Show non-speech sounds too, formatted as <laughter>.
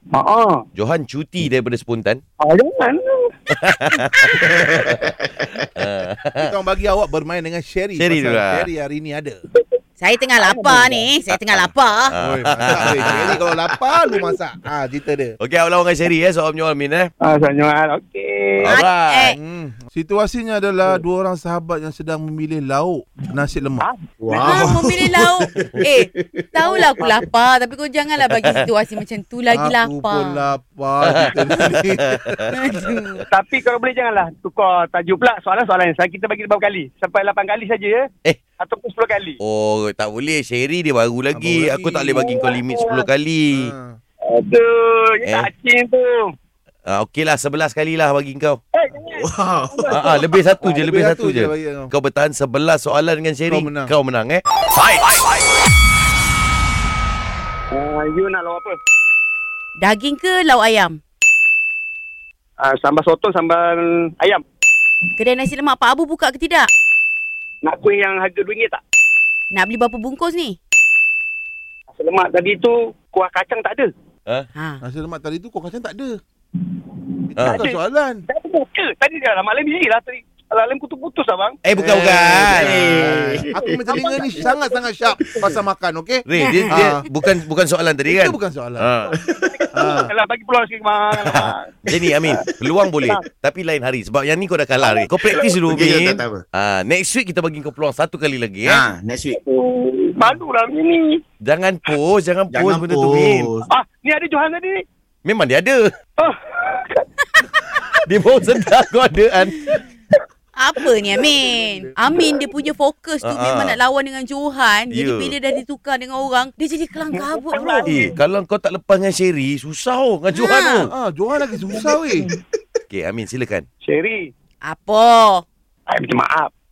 Ha Johan cuti daripada spontan. ah. jangan. Kita orang bagi awak bermain dengan Sherry. Sherry dulu pasal lah. Sherry hari ni ada. Saya tengah lapar ni. Saya tengah lapar. Ah. Oi, masak. Oi, Sherry kalau lapar lu masak. Ah, cerita dia. Okey, awak lawangan Sherry eh soal menyoal Min eh. Ah, Assalamualaikum. Okey. Ah, eh, Hmm. Situasinya adalah dua orang sahabat yang sedang memilih lauk nasi lemak. ah, memilih <laughs> lauk. Eh, tahulah aku lapar. Tapi kau janganlah bagi <laughs> situasi macam tu lagi Aku pun lapar. lapar. Kita ni. Aduh. Tapi kalau boleh janganlah tukar tajuk pula soalan-soalan yang saya kita bagi berapa kali? Sampai 8 kali saja ya. Eh. Ataupun 10 kali. Oh, tak boleh Sherry dia baru lagi. Baru lagi. Aku tak boleh bagi kau limit 10 kali. <laughs> Ah. Aduh, Eh. eh. tak acing tu. Ah, okeylah 11 kali lah bagi kau. Eh, jangan. Ha. Wow. Ah, ah, lebih satu Ah, je, lebih satu je. bagi kau. Kau bertahan 11 soalan dengan Sherry. Kau menang. Kau menang eh. Ah, you nak lawan apa? Daging ke lauk ayam? Ah, sambal sotong, sambal ayam. Kedai nasi lemak Pak Abu buka ke tidak? Nak kuih yang harga RM2 tak? Nak beli berapa bungkus ni? Nasi lemak tadi tu kuah kacang tak ada. Ha. Nasi lemak tadi tu kau kacang tak ada. Itu Ah. bukan soalan. Tak ada buka. Tadi dah lah. Malam biji lah. Tadi. Alam kutu-putus abang. Eh, bukan bukan. Eh. Aku punya telinga ni sangat-sangat sharp pasal makan, okey? Ray, dia, dia Ah. bukan bukan soalan tadi kan? Itu bukan soalan. Ah. Ah. Alah, bagi peluang sikit bang. <laughs> Jadi <laughs> Amin, peluang boleh tapi lain hari sebab yang ni kau dah kalah Ray. Kau practice dulu Okey, Amin. tak- tak apa. Ah, next week kita bagi kau peluang satu kali lagi eh. Ha, next week. Oh, Malulah macam ni. Jangan post, jangan, post Jangan benda tu Min. post. Ah, ni ada Johan tadi ni. Memang dia ada. <laughs> Ah, Dia baru sedar kau ada <laughs> kan. Apa ni Amin? Amin dia punya fokus tu Ah, memang ah. nak lawan dengan Johan. Jadi Ya. bila dah ditukar dengan orang, dia jadi kelang kabut bro. Eh, kalau kau tak lepas dengan Sherry, susah oh dengan Johan Ha. tu. Ah, Johan lagi susah weh. Okey, Amin silakan. Sherry, <laughs> Apa? I minta maaf.